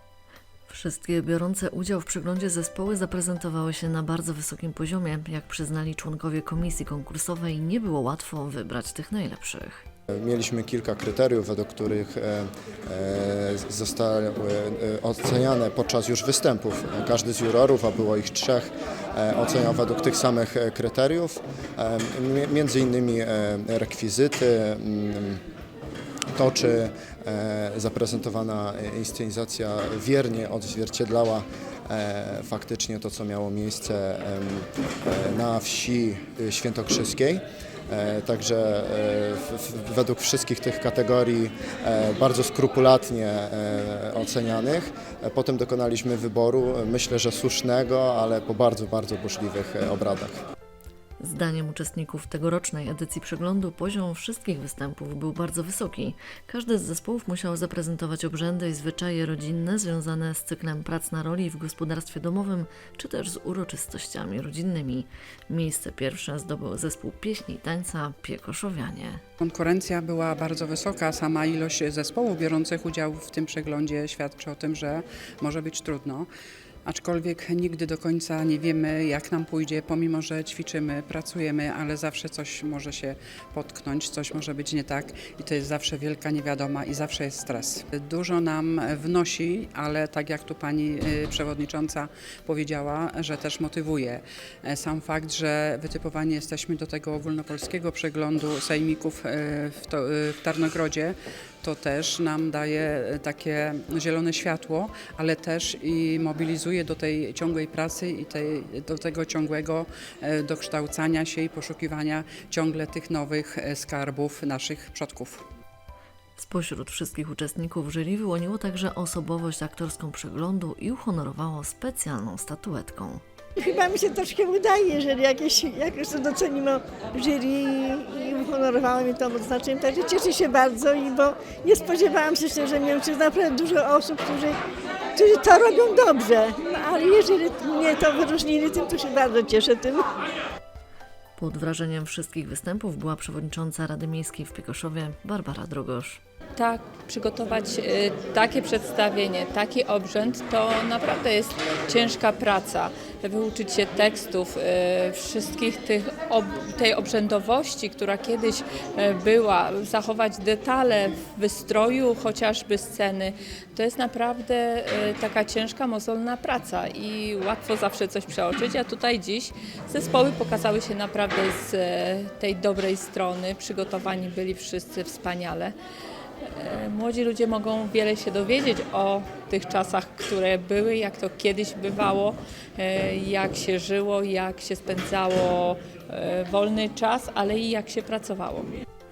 Wszystkie biorące udział w przeglądzie zespoły zaprezentowały się na bardzo wysokim poziomie. Jak przyznali członkowie komisji konkursowej, nie było łatwo wybrać tych najlepszych. Mieliśmy kilka kryteriów, według których e, e, zostały e, oceniane podczas już występów. Każdy z jurorów, a było ich trzech, oceniał według tych samych kryteriów, mi- między innymi rekwizyty, to czy e, zaprezentowana inscenizacja wiernie odzwierciedlała e, faktycznie to, co miało miejsce e, na wsi świętokrzyskiej. Także według wszystkich tych kategorii bardzo skrupulatnie ocenianych. Potem dokonaliśmy wyboru, myślę, że słusznego, ale po bardzo, bardzo burzliwych obradach. Zdaniem uczestników tegorocznej edycji przeglądu poziom wszystkich występów był bardzo wysoki. Każdy z zespołów musiał zaprezentować obrzędy i zwyczaje rodzinne związane z cyklem prac na roli w gospodarstwie domowym, czy też z uroczystościami rodzinnymi. Miejsce pierwsze zdobył zespół pieśni i tańca Piekoszowianie. Konkurencja była bardzo wysoka, sama ilość zespołów biorących udział w tym przeglądzie świadczy o tym, że może być trudno. Aczkolwiek nigdy do końca nie wiemy, jak nam pójdzie, pomimo że ćwiczymy, pracujemy, ale zawsze coś może się potknąć, coś może być nie tak i to jest zawsze wielka niewiadoma i zawsze jest stres. Dużo nam wnosi, ale tak jak tu pani y, przewodnicząca powiedziała, że też motywuje. E, Sam fakt, że wytypowani jesteśmy do tego ogólnopolskiego przeglądu sejmików e, w, to, e, w Tarnogrodzie, to też nam daje e, takie zielone światło, ale też i mobilizuje do tej ciągłej pracy i tej, do tego ciągłego e, dokształcania się i poszukiwania ciągle tych nowych e, skarbów naszych przodków. Spośród wszystkich uczestników jury wyłoniło także osobowość aktorską przeglądu i uhonorowało specjalną statuetką. Chyba mi się troszkę udaje, jeżeli jakieś, jakoś to docenimy jury i uhonorowało mi to odznaczeniem, także cieszę się bardzo i bo nie spodziewałam się szczerze mówiąc, że naprawdę dużo osób, którzy, którzy to robią dobrze, no, ale jeżeli mnie to wyróżnili tym, to się bardzo cieszę tym. Pod wrażeniem wszystkich występów była przewodnicząca Rady Miejskiej w Piekoszowie Barbara Drogosz. Tak przygotować y, takie przedstawienie, taki obrzęd, to naprawdę jest ciężka praca. Wyuczyć się tekstów, y, wszystkich tych tej obrzędowości, która kiedyś y, była, zachować detale w wystroju chociażby sceny. To jest naprawdę taka ciężka, mozolna praca i łatwo zawsze coś przeoczyć, a tutaj dziś zespoły pokazały się naprawdę z tej dobrej strony, przygotowani byli wszyscy wspaniale. E, Młodzi ludzie mogą wiele się dowiedzieć o tych czasach, które były, jak to kiedyś bywało, e, jak się żyło, jak się spędzało e, wolny czas, ale i jak się pracowało.